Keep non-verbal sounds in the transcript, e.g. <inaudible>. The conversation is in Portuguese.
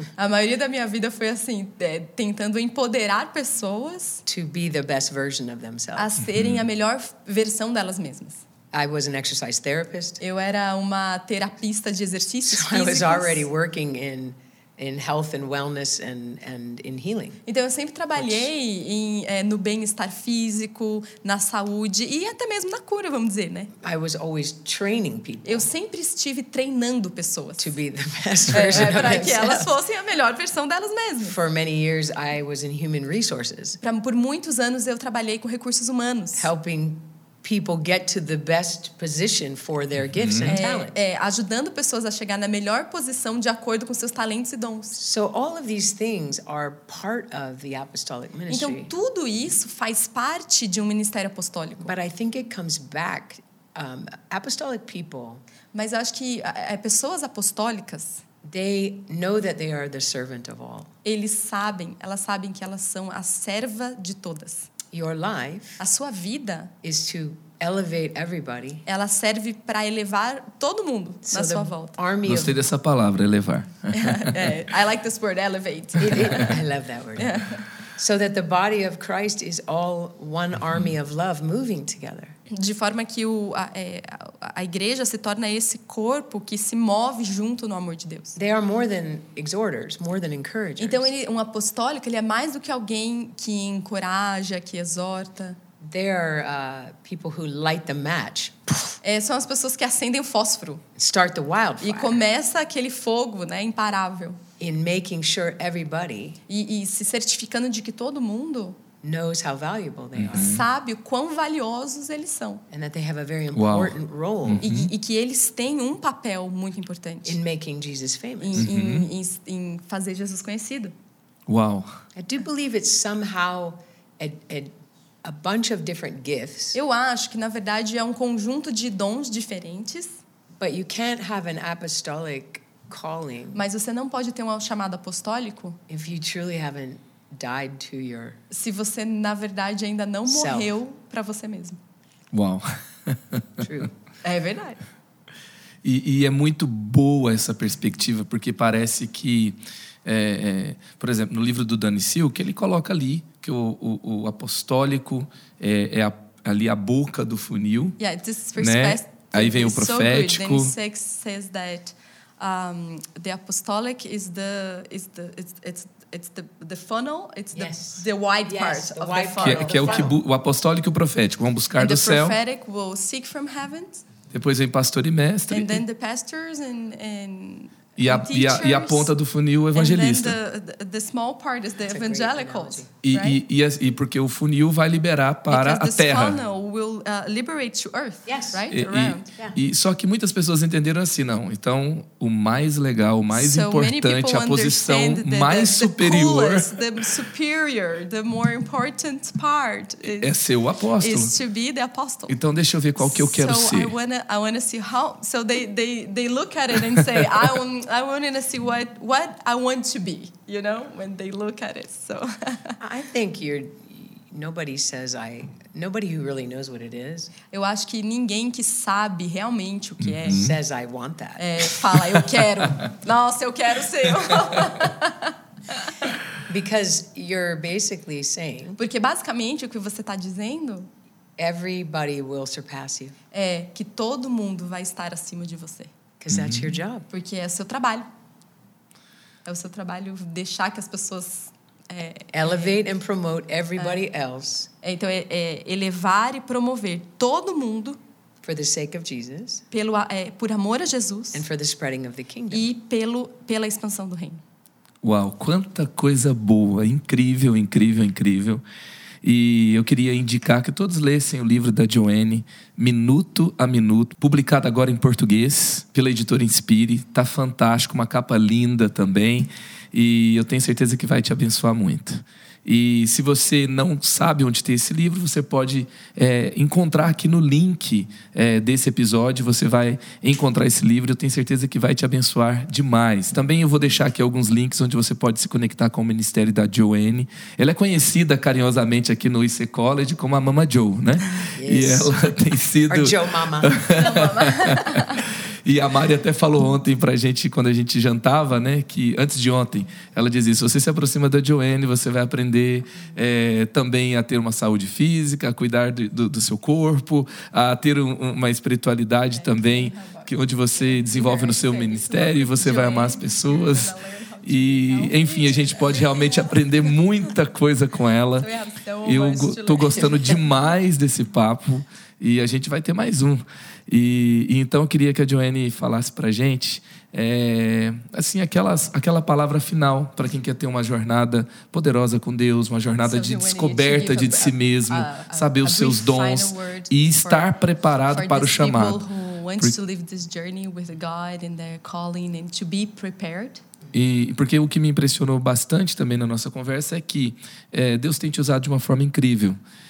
A maioria da minha vida foi assim, é, tentando empoderar pessoas to be the best version of themselves. a serem a melhor versão delas mesmas. I was an exercise therapist, Eu era uma terapista de exercícios so <laughs> I was físicos. already working in in health and wellness and and in healing. Então eu sempre trabalhei em, é, no bem-estar físico, na saúde e até mesmo na cura, vamos dizer, né? I was always training people Eu sempre estive treinando pessoas to be the <laughs> best é, version of para que <laughs> elas themselves. fossem a melhor versão delas mesmas. For many years, I was in human resources, Pra- por muitos anos eu trabalhei com recursos humanos. helping people get to the best position for their gifts and talents. É, é, ajudando pessoas a chegar na melhor posição de acordo com seus talentos e dons. So all of these things are part of the apostolic Então, ministry. tudo isso faz parte de um ministério apostólico. But I think it comes back. Um, apostolic people, Mas eu acho que é, é, pessoas apostólicas, they know that they are the servant of all. eles sabem, elas sabem que elas são a serva de todas. Your life A sua vida, is to elevate everybody. ela serve para elevar todo mundo na the sua volta. army of Gostei dessa palavra, elevar. É, I like this word, <laughs> elevate. It- it- I love that word. So that the body of Christ is all one army of love moving together. De forma que o, a, é, a- a igreja se torna esse corpo que se move junto no amor de Deus. They are more than exhorters, more than encouragers. Então, ele, um apostólico, ele é mais do que alguém que encoraja, que exorta. They are uh, people who light the match, É, são as pessoas que acendem o fósforo start the e wildfire começa aquele fogo, né, imparável. in making sure everybody E, e se certificando de que todo mundo knows how valuable they Mm-hmm. are sabe o quão valiosos eles são. and that they have a very Wow. important role E, e que eles têm um papel muito importante in making Jesus famous. em, em, em, em fazer Jesus conhecido. Uau. I do believe it's somehow a, a, a bunch of different gifts, Eu acho que, na verdade, é um conjunto de dons diferentes, but you can't have an apostolic calling mas você não pode ter um chamado apostólico if you truly haven't died to your se você na verdade ainda não Self. morreu para você mesmo. Uau. true. É verdade. E, e é muito boa essa perspectiva, porque parece que, é, é, por exemplo, no livro do Dani Sil, que ele coloca ali que o, o- o apostólico é, é a- ali a boca do funil. Yeah, Né? this perspective Aí vem o is so profético. good. Then six says that um, the apostolic is the is the it's it's, it's the, the funnel, it's the, Yes. the wide Yes, part the of wide the Que, funnel. é- que é o, que bu- o apostólico e o profético vão buscar And do the céu, prophetic will seek from heaven, depois vem pastor e mestre, and then the pastors and and e, a, and e, a, e a teachers, ponta do funil o and then evangelista. the, the, the small part is the a great evangelicals, E, right? e, e as- e porque o funil vai liberar para Because a this terra. funnel will uh, liberate to earth, Yes. right? E, Around. e, e- só que muitas pessoas entenderam assim, não. Então, o mais legal, o mais so many importante, people a posição understand that mais the, superior the, coolest, the superior, the more important part é is, ser o apóstolo. is to be the apostle. Então, deixa eu ver qual que eu quero so I ser. wanna, I wanna see how. So they, they, they look at it and say, <laughs> I want, I wanna see what, what I want to be. You know, when they look at it. So <laughs> I think you're. Nobody says I. Nobody who really knows what it is eu acho que ninguém que sabe realmente o que Uhum. é, says I want that. é fala, eu quero. <laughs> Nossa, eu quero ser. Because you're basically saying <laughs> Porque basicamente o que você está dizendo everybody will surpass you é que todo mundo vai estar acima de você, because that's your job. porque é o seu trabalho. É o seu trabalho deixar que as pessoas é, Elevate and promote everybody else é, então é, é elevar e promover todo mundo for the sake of Jesus pelo a- é, por amor a Jesus and for the spreading of the kingdom. e pelo pela expansão do reino. Uau, quanta coisa boa, incrível, incrível, incrível. E eu queria indicar que todos lessem o livro da Joanne, Minuto a Minuto, publicado agora em português pela editora Inspire. Tá fantástico, uma capa linda também. E eu tenho certeza que vai te abençoar muito. E se você não sabe onde tem esse livro, você pode é, encontrar aqui no link é, desse episódio. Você vai encontrar esse livro. Eu tenho certeza que vai te abençoar demais. Também eu vou deixar aqui alguns links onde você pode se conectar com o ministério da Joanne. Ela é conhecida carinhosamente aqui no IC College como a Mama Joe, né? Yes. E ela <laughs> tem sido. Or Joe Mama. E a Mari até falou ontem pra gente, quando a gente jantava, né? Que antes de ontem, ela dizia: assim, se você se aproxima da Joanne, você vai aprender eh, também a ter uma saúde física, a cuidar do, do- do seu corpo, a ter um- uma espiritualidade também, que onde você desenvolve no seu ministério e você vai amar as pessoas. E, enfim, a gente pode realmente aprender muita coisa com ela. Eu go- tô <laughs> gostando demais desse papo e a gente vai ter mais um. E, e então eu queria que a Joanne falasse pra gente, é, assim, aquelas, aquela palavra final para quem quer ter uma jornada poderosa com Deus, uma jornada So, de Joanne, descoberta give de a- si mesmo, a- a- saber a os seus brief final dons word e for- estar preparado for para o these people chamado. who wants to live this journey with God and their calling and to be prepared. E porque o que me impressionou bastante também na nossa conversa é que eh, Deus tem te usado de uma forma incrível.